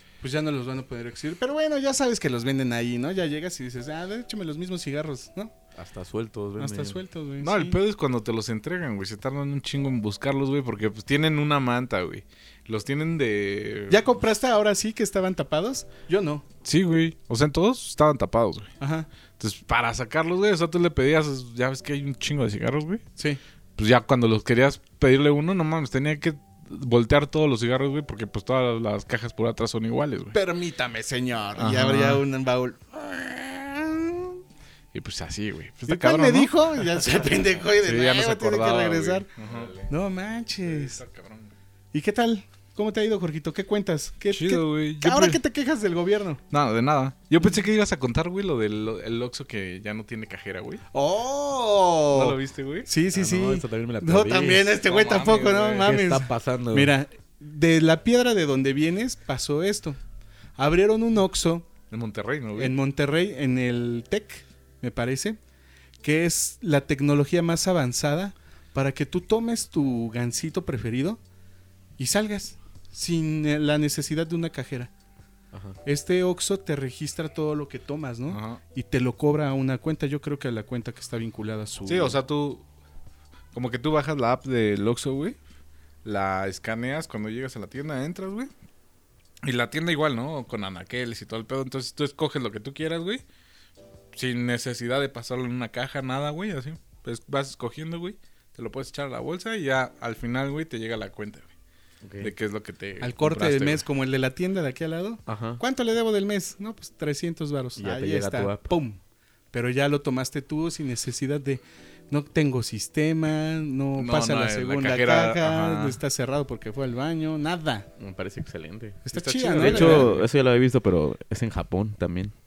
Pues ya no los van a poder exhibir. Pero bueno, ya sabes que los venden ahí, ¿no? Ya llegas y dices, ah, échame los mismos cigarros, ¿no? Hasta sueltos, venden. Hasta sueltos, güey. Pues No, sí. el pedo es cuando te los entregan, güey. Se tardan un chingo en buscarlos, güey, porque pues tienen una manta, güey. Los tienen de... ¿Ya compraste ahora sí que estaban tapados? Yo no. Sí, güey. O sea, en todos estaban tapados, güey. Ajá. Entonces, para sacarlos, güey, o sea, tú le pedías, ya ves que hay un chingo de cigarros, güey. Sí. Pues ya cuando los querías pedirle uno, no mames, tenía que voltear todos los cigarros, güey, porque pues todas las cajas por atrás son iguales, güey. Permítame, señor. Ajá. Y abría un baúl. Y pues así, güey. Pues, ¿Y está cuál cabrón, me ¿no? dijo? Ya se pendejo y de Sí, nuevo ya no se tiene acordaba, que güey. regresar. Ajá. No manches. Está cabrón. ¿Y qué tal? ¿Cómo te ha ido, Jorgito? ¿Qué cuentas? ¿Qué, Chido, güey. qué- Yo ahora pre- que te quejas del gobierno. Nada, de nada. Yo pensé que ibas a contar, güey, lo del el Oxxo que ya no tiene cajera, güey. ¡Oh! ¿No lo viste, güey? Sí, sí, Ah, sí. no, esa también me la No, perdí. también este No güey mames, tampoco, no güey. ¿Qué mames. está pasando? Mira, de la piedra de donde vienes pasó esto. Abrieron un Oxxo En Monterrey, ¿no, güey? en Monterrey, en el TEC, me parece, que es la tecnología más avanzada para que tú tomes tu gancito preferido y salgas sin eh, la necesidad de una cajera. Ajá. Este Oxxo te registra todo lo que tomas, ¿no? Ajá. Y te lo cobra a una cuenta, yo creo que a la cuenta que está vinculada a su... Sí, o sea, tú. Como que tú bajas la app del Oxxo, güey. La escaneas cuando llegas a la tienda, entras, güey. Y la tienda igual, ¿no? Con anaqueles y todo el pedo. Entonces tú escoges lo que tú quieras, güey. Sin necesidad de pasarlo en una caja, nada, güey. Así. Pues vas escogiendo, güey. Te lo puedes echar a la bolsa y ya al final, güey, te llega la cuenta, güey. Ok. De qué es lo que te. al corte del compraste, mes, como el de la tienda de aquí al lado. Ajá. ¿Cuánto le debo del mes? No, pues 300 varos. Y ya te Ahí llega está. tu app. ¡Pum! Pero ya lo tomaste tú sin necesidad de... No tengo sistema, no, No, pasa no, la la segunda cajera, caja, ajá. no está cerrado porque fue al baño, nada. Me parece excelente. Está, Está chida, chida, Ah, ¿no? De la hecho, verdad. eso ya lo había visto, pero es en Japón también.